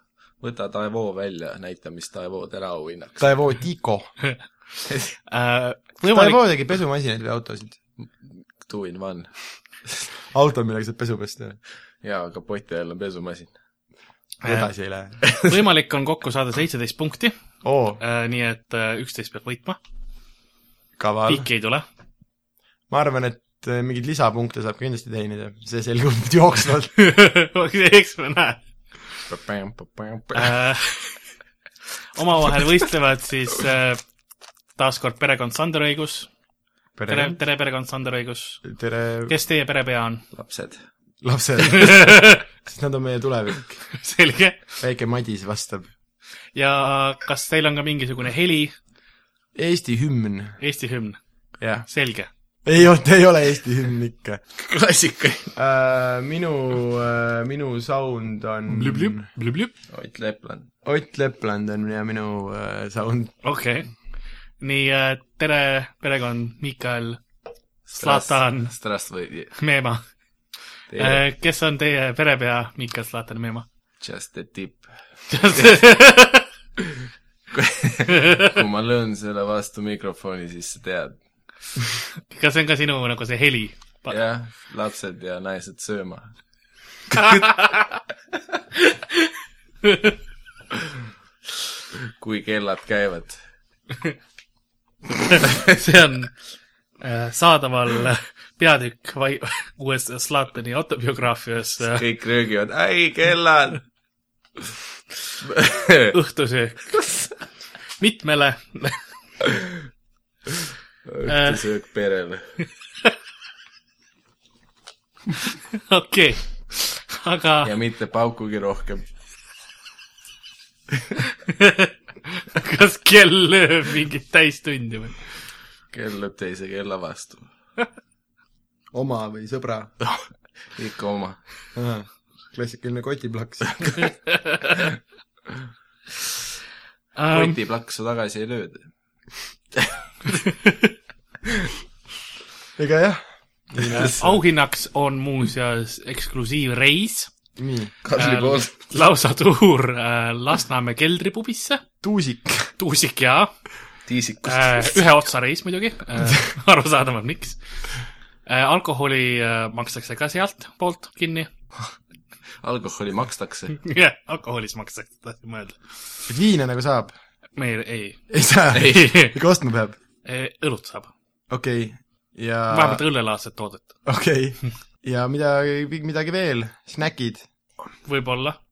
võta Taevo välja , näita , mis Taevo tera auhinnaks . Taivo Tiiko . ja . Taivo Äh, võimalik , tegi pesumasinaid või autosid ? Two in one . auto , millega saab pesu pesta . jaa , aga poti all on pesumasin . edasi ei lähe . võimalik on kokku saada seitseteist punkti , oo , nii et eh, üksteist peab võitma , kaval . piiki ei tule . ma arvan , et eh, mingeid lisapunkte saab kindlasti teenida , see selgub nüüd jooksvalt . eks me näe . äh, omavahel võistlevad siis äh, taaskord perekond Sander Õigus , tere , tere , tere perekond Sander Õigus . tere kes teie perepea on ? lapsed . lapsed , sest nad on meie tulevik . selge . väike Madis vastab . ja kas teil on ka mingisugune heli , Eesti hümn , Eesti hümn ? jah . selge . ei , ei ole Eesti hümn ikka klassikaline . Äh, minu , minu sound on blüblüp . Ott Lepland . Ott Lepland on ja minu äh, sound okei okay. . nii äh, , tere perekond Miikael , Zlatan , Strasbourg , Meema . Äh, kes on teie perepea Miikael , Zlatan , Meema ? just the tip . kui ma löön selle vastu mikrofoni , siis sa tead . kas see on ka sinu nagu see heli ? jah , lapsed ja naised sööma . kui kellad käivad . see on äh, saadaval peatükk vai- , uues Zlatani autobiograafias äh, kõik röögivad , ai kellad . õhtusöök mitmele õhtusöök perele . okei okay. , aga ja mitte paukugi rohkem . kas kell lööb mingit täistundi või ? kell lööb teise kella vastu . oma või sõbra ikka oma . Ahah, klassikaline kotiplaks . Um, kotiplaksu tagasi ei lööda . ega jah , äh, auhinnaks on muuseas eksklusiivreis , nii , Äh, Karli poolt . lausa tuur äh, Lasnamäe keldripubisse , tuusik . Tuusik jaa tiisikust äh, . ühe otsa reis muidugi äh, , arusaadavalt miks äh, . alkoholi äh, makstakse ka sealtpoolt kinni , alkoholi makstakse . jah , alkoholis makstakse , tahtsin mõelda . viina nagu saab ? meil ei, ei saa , ei. , ikka ostma peab ? õlut saab , okei okay. , ja vähemalt Äh. õllelaadset toodet , okei okay. , ja midagi , midagi veel , snäkid . võib-olla .